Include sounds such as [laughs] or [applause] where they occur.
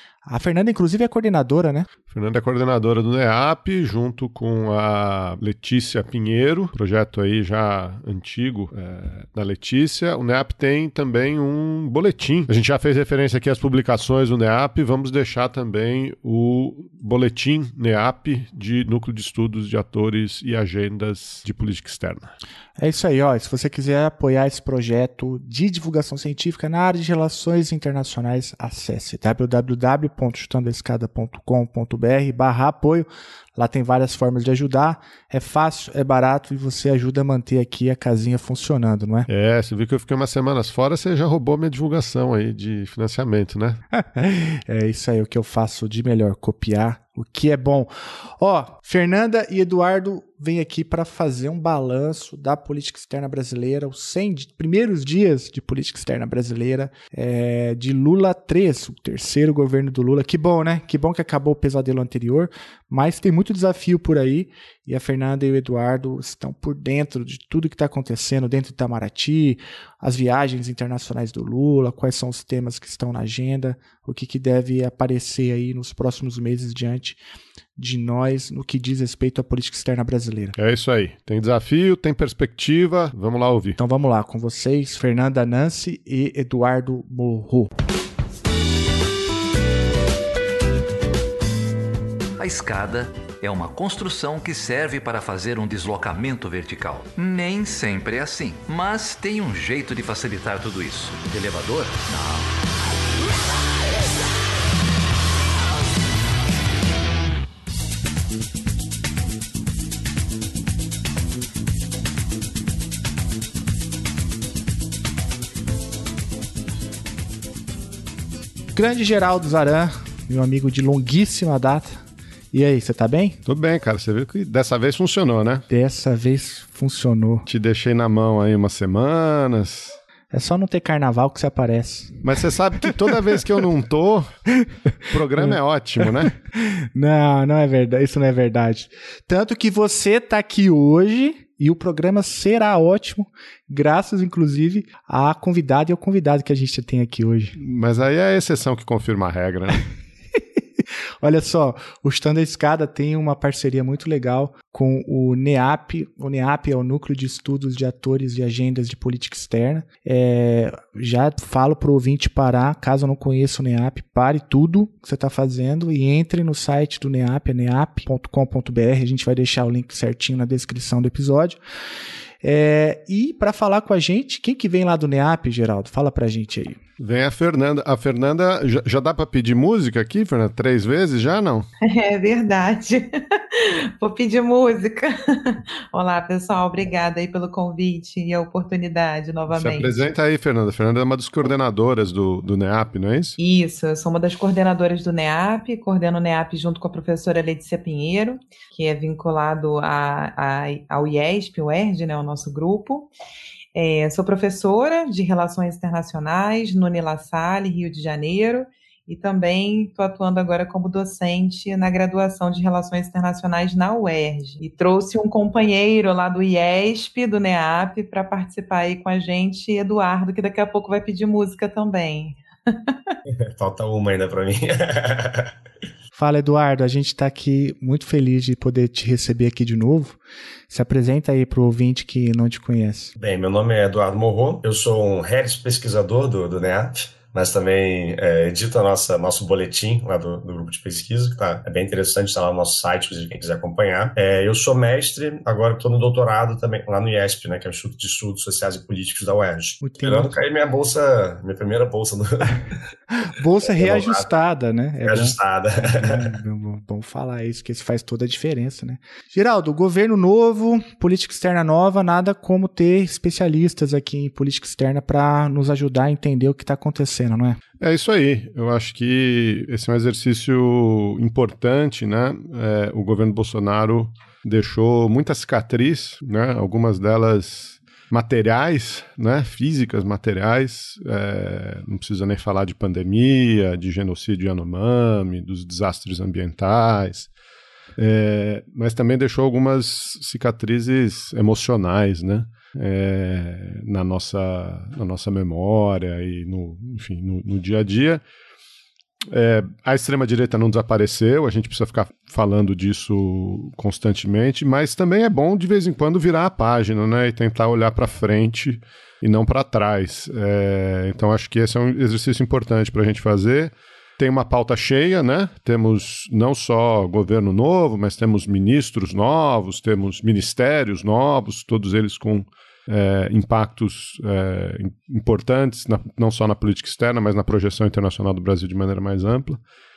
A Fernanda, inclusive, é coordenadora, né? Fernanda é coordenadora do NEAP, junto com a Letícia Pinheiro, projeto aí já antigo é, da Letícia. O NEAP tem também um boletim. A gente já fez referência aqui às publicações do NEAP, vamos deixar também o boletim NEAP de Núcleo de Estudos de Atores e Agendas de Política Externa. É isso aí, ó. Se você quiser apoiar esse projeto de divulgação científica na área de relações internacionais, acesse www.chutandoescada.com.br barra apoio. Lá tem várias formas de ajudar. É fácil, é barato e você ajuda a manter aqui a casinha funcionando, não é? É, você viu que eu fiquei umas semanas fora, você já roubou minha divulgação aí de financiamento, né? [laughs] é isso aí, o que eu faço de melhor, copiar o que é bom. Ó, Fernanda e Eduardo vêm aqui para fazer um balanço da política externa brasileira, os 100 primeiros dias de política externa brasileira é, de Lula 3, o terceiro governo do Lula. Que bom, né? Que bom que acabou o pesadelo anterior, mas tem muito desafio por aí e a Fernanda e o Eduardo estão por dentro de tudo que está acontecendo dentro de Itamaraty, as viagens internacionais do Lula, quais são os temas que estão na agenda, o que, que deve aparecer aí nos próximos meses diante de nós no que diz respeito à política externa brasileira. É isso aí. Tem desafio, tem perspectiva. Vamos lá ouvir. Então vamos lá com vocês, Fernanda Nancy e Eduardo Morro. A escada é uma construção que serve para fazer um deslocamento vertical. Nem sempre é assim, mas tem um jeito de facilitar tudo isso. De elevador? Não. Grande Geraldo Zaran, meu amigo de longuíssima data. E aí, você tá bem? Tudo bem, cara. Você viu que dessa vez funcionou, né? Dessa vez funcionou. Te deixei na mão aí umas semanas. É só não ter carnaval que você aparece. Mas você sabe que toda vez que eu não tô, o programa é ótimo, né? [laughs] Não, não é verdade. Isso não é verdade. Tanto que você tá aqui hoje e o programa será ótimo, graças inclusive à convidada e ao convidado que a gente tem aqui hoje. Mas aí é a exceção que confirma a regra, né? [laughs] Olha só, o a Escada tem uma parceria muito legal com o NEAP. O NEAP é o Núcleo de Estudos de Atores e Agendas de Política Externa. É, já falo para o ouvinte parar, caso não conheça o NEAP, pare tudo que você está fazendo e entre no site do NEAP, é neap.com.br. A gente vai deixar o link certinho na descrição do episódio. É, e para falar com a gente, quem que vem lá do NEAP, Geraldo? Fala pra gente aí. Vem a Fernanda. A Fernanda, já, já dá para pedir música aqui, Fernanda? Três vezes já, não? [laughs] É verdade. [laughs] Vou pedir música. [laughs] Olá, pessoal. Obrigada aí pelo convite e a oportunidade novamente. Se apresenta aí, Fernanda. Fernanda é uma das coordenadoras do, do NEAP, não é isso? Isso, eu sou uma das coordenadoras do NEAP, coordeno o NEAP junto com a professora Letícia Pinheiro, que é vinculado a, a, ao IESP, o ERD, né, o nosso grupo. É, sou professora de Relações Internacionais no Nila Salle, Rio de Janeiro, e também estou atuando agora como docente na graduação de Relações Internacionais na UERJ. E trouxe um companheiro lá do IESP, do NEAP, para participar aí com a gente, Eduardo, que daqui a pouco vai pedir música também. [laughs] Falta uma ainda para mim. [laughs] Fala, Eduardo. A gente está aqui muito feliz de poder te receber aqui de novo. Se apresenta aí para o ouvinte que não te conhece. Bem, meu nome é Eduardo Morro. Eu sou um Harris pesquisador do, do. Mas também é, edito a nossa, nosso boletim lá do, do grupo de pesquisa, que tá, é bem interessante, está lá no nosso site, se quem quiser acompanhar. É, eu sou mestre, agora estou no doutorado também, lá no IESP, né, que é o Instituto de Estudos Sociais e Políticos da UERJ. Esperando cair minha bolsa, minha primeira bolsa. Do... [laughs] bolsa [laughs] reajustada, né? É reajustada. Bom, bom, falar isso, que isso faz toda a diferença, né? Geraldo, governo novo, política externa nova, nada como ter especialistas aqui em política externa para nos ajudar a entender o que está acontecendo, não é? É isso aí. Eu acho que esse é um exercício importante, né? É, o governo Bolsonaro deixou muita cicatriz, né? Algumas delas materiais, né, físicas, materiais, é, não precisa nem falar de pandemia, de genocídio Yanomami, dos desastres ambientais, é, mas também deixou algumas cicatrizes emocionais, né, é, na, nossa, na nossa memória e no, enfim, no, no dia a dia. É, a extrema-direita não desapareceu, a gente precisa ficar falando disso constantemente, mas também é bom de vez em quando virar a página né, e tentar olhar para frente e não para trás. É, então acho que esse é um exercício importante para a gente fazer. Tem uma pauta cheia, né? Temos não só governo novo, mas temos ministros novos, temos ministérios novos, todos eles com é, impactos é, importantes, na, não só na política externa, mas na projeção internacional do Brasil de maneira mais ampla.